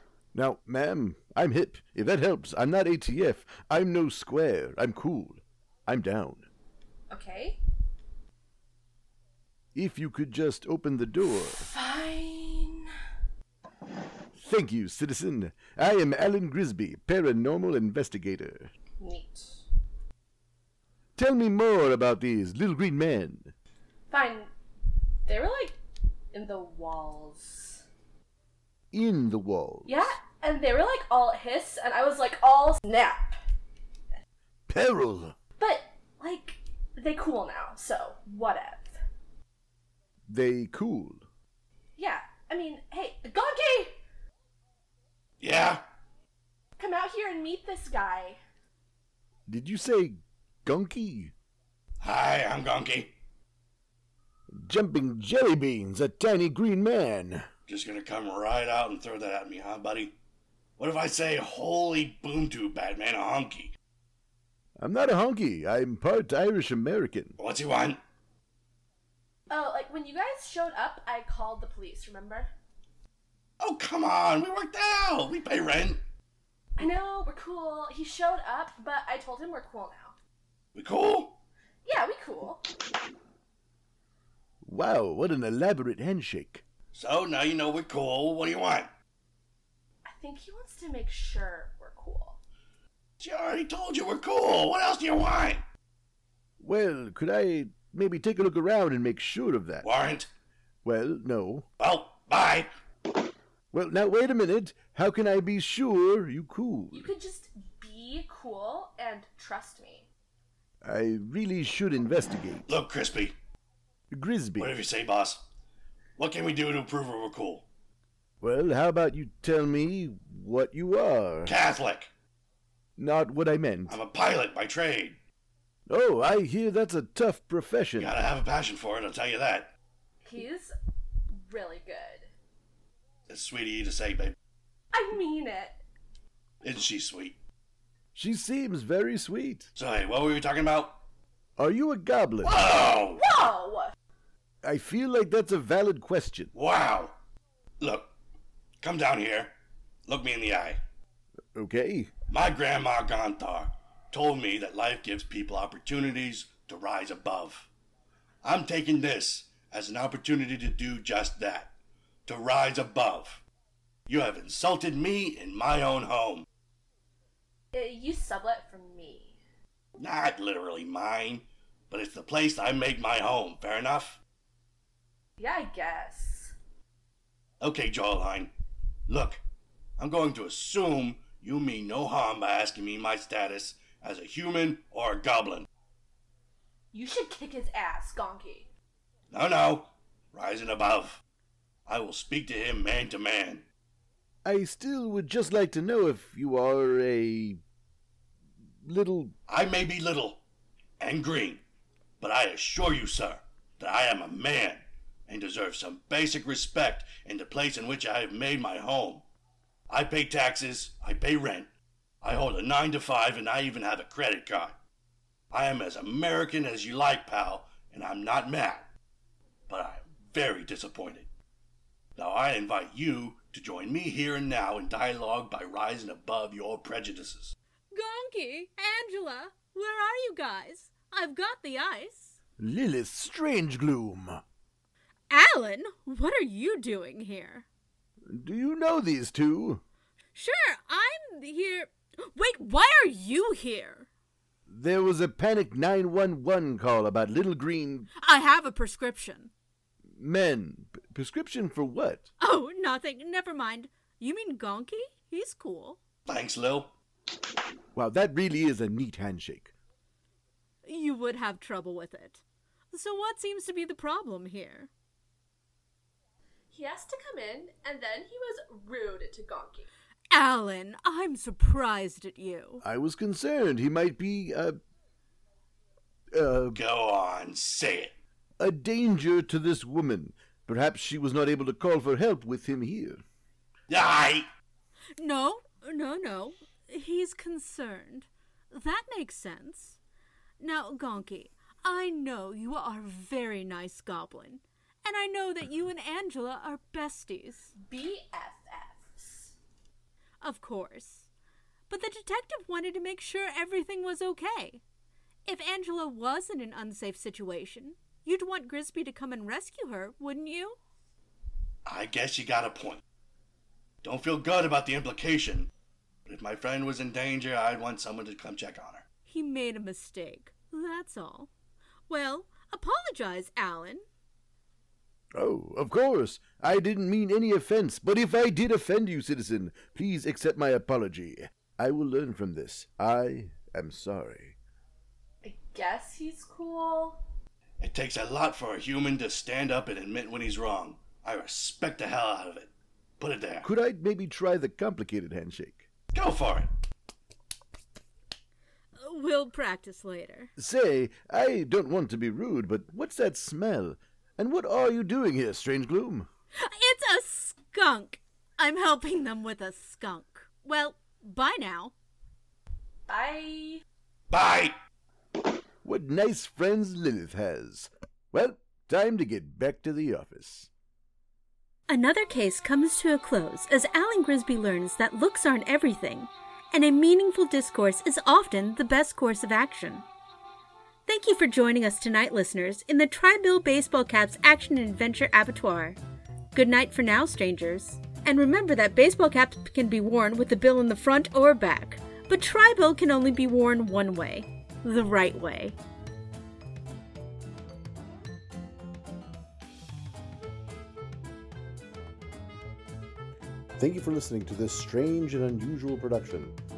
Now, ma'am, I'm hip. If that helps, I'm not ATF. I'm no square. I'm cool. I'm down. Okay. If you could just open the door. Fine. Thank you, citizen. I am Alan Grisby, paranormal investigator. Neat. Tell me more about these little green men. Fine. They were like in the walls. In the walls. Yeah, and they were like all hiss, and I was like all snap. Peril. But like they cool now, so what if? They cool. Yeah, I mean, hey, Gonki, Yeah. come out here and meet this guy. Did you say gunky? Hi, I'm Gonky. Jumping jelly beans, a tiny green man. Just gonna come right out and throw that at me, huh, buddy? What if I say, holy boom tube, Batman, a honky? I'm not a honky. I'm part Irish American. What's he want? Oh, like when you guys showed up, I called the police. Remember? Oh, come on, we worked that out. We pay rent. I know we're cool. He showed up, but I told him we're cool now. We cool? Yeah, we cool. Wow, what an elaborate handshake. So now you know we're cool. What do you want? I think he wants to make sure we're cool. She already told you we're cool. What else do you want? Well, could I maybe take a look around and make sure of that? Warrant? Well, no. Well, bye. Well, now wait a minute. How can I be sure you cool? You could just be cool and trust me. I really should investigate. Look, Crispy, Grisby. whatever you say, boss. What can we do to prove we're cool? Well, how about you tell me what you are? Catholic. Not what I meant. I'm a pilot by trade. Oh, I hear that's a tough You profession. gotta have a passion for it, I'll tell you that. He's really good. It's sweet of you to say, babe. I mean it. Isn't she sweet? She seems very sweet. So, hey, what were we talking about? Are you a goblin? Whoa! Whoa! I feel like that's a valid question. Wow! Look, come down here. Look me in the eye. Okay. My grandma Gonthar told me that life gives people opportunities to rise above. I'm taking this as an opportunity to do just that to rise above. You have insulted me in my own home. Uh, You sublet from me. Not literally mine. but it's the place I make my home. Fair enough? Yeah, I guess. Okay, Jawline. Look, I'm going to assume you mean no harm by asking me my status as a human or a goblin. You should kick his ass, Gonky. No, no. Rising above. I will speak to him man to man. I still would just like to know if you are a little. I may be little and green, but I assure you, sir, that I am a man and deserve some basic respect in the place in which I have made my home. I pay taxes, I pay rent, I hold a nine to five, and I even have a credit card. I am as American as you like, pal, and I'm not mad, but I am very disappointed. Now I invite you to join me here and now in dialogue by rising above your prejudices. Gonky, Angela, where are you guys? I've got the ice. Lilith Strange Gloom. Alan, what are you doing here? Do you know these two? Sure, I'm here. Wait, why are you here? There was a panic 911 call about little green I have a prescription. men. P- prescription for what? Oh, nothing. Never mind. You mean Gonky? He's cool. Thanks, Lil. Wow, that really is a neat handshake. You would have trouble with it. So, what seems to be the problem here? He asked to come in, and then he was rude to Gonky. Alan, I'm surprised at you. I was concerned he might be a. Uh, Go on, say it. a danger to this woman. Perhaps she was not able to call for help with him here. Aye. No, no, no. He's concerned. That makes sense. Now, Gonky, I know you are a very nice goblin, and I know that you and Angela are besties. BFFs. Of course. But the detective wanted to make sure everything was okay. If Angela was in an unsafe situation, you'd want Grisby to come and rescue her, wouldn't you? I guess you got a point. Don't feel good about the implication, but if my friend was in danger, I'd want someone to come check on her. He made a mistake. That's all. Well, apologize, Alan. Oh, of course. I didn't mean any offense, but if I did offend you, citizen, please accept my apology. I will learn from this. I am sorry. I guess he's cool. It takes a lot for a human to stand up and admit when he's wrong. I respect the hell out of it. Put it there. Could I maybe try the complicated handshake? Go for it. Uh, We'll practice later. Say, I don't want to be rude, but what's that smell? And what are you doing here, Strange Gloom? It's a skunk! I'm helping them with a skunk. Well, bye now. Bye. Bye. What nice friends Lilith has. Well, time to get back to the office. Another case comes to a close as Alan Grisby learns that looks aren't everything, and a meaningful discourse is often the best course of action. Thank you for joining us tonight, listeners, in the Tri-Bill Baseball Caps Action and Adventure Abattoir. Good night for now, strangers. And remember that baseball caps can be worn with the bill in the front or back, but tri-bill can only be worn one way the right way. Thank you for listening to this strange and unusual production.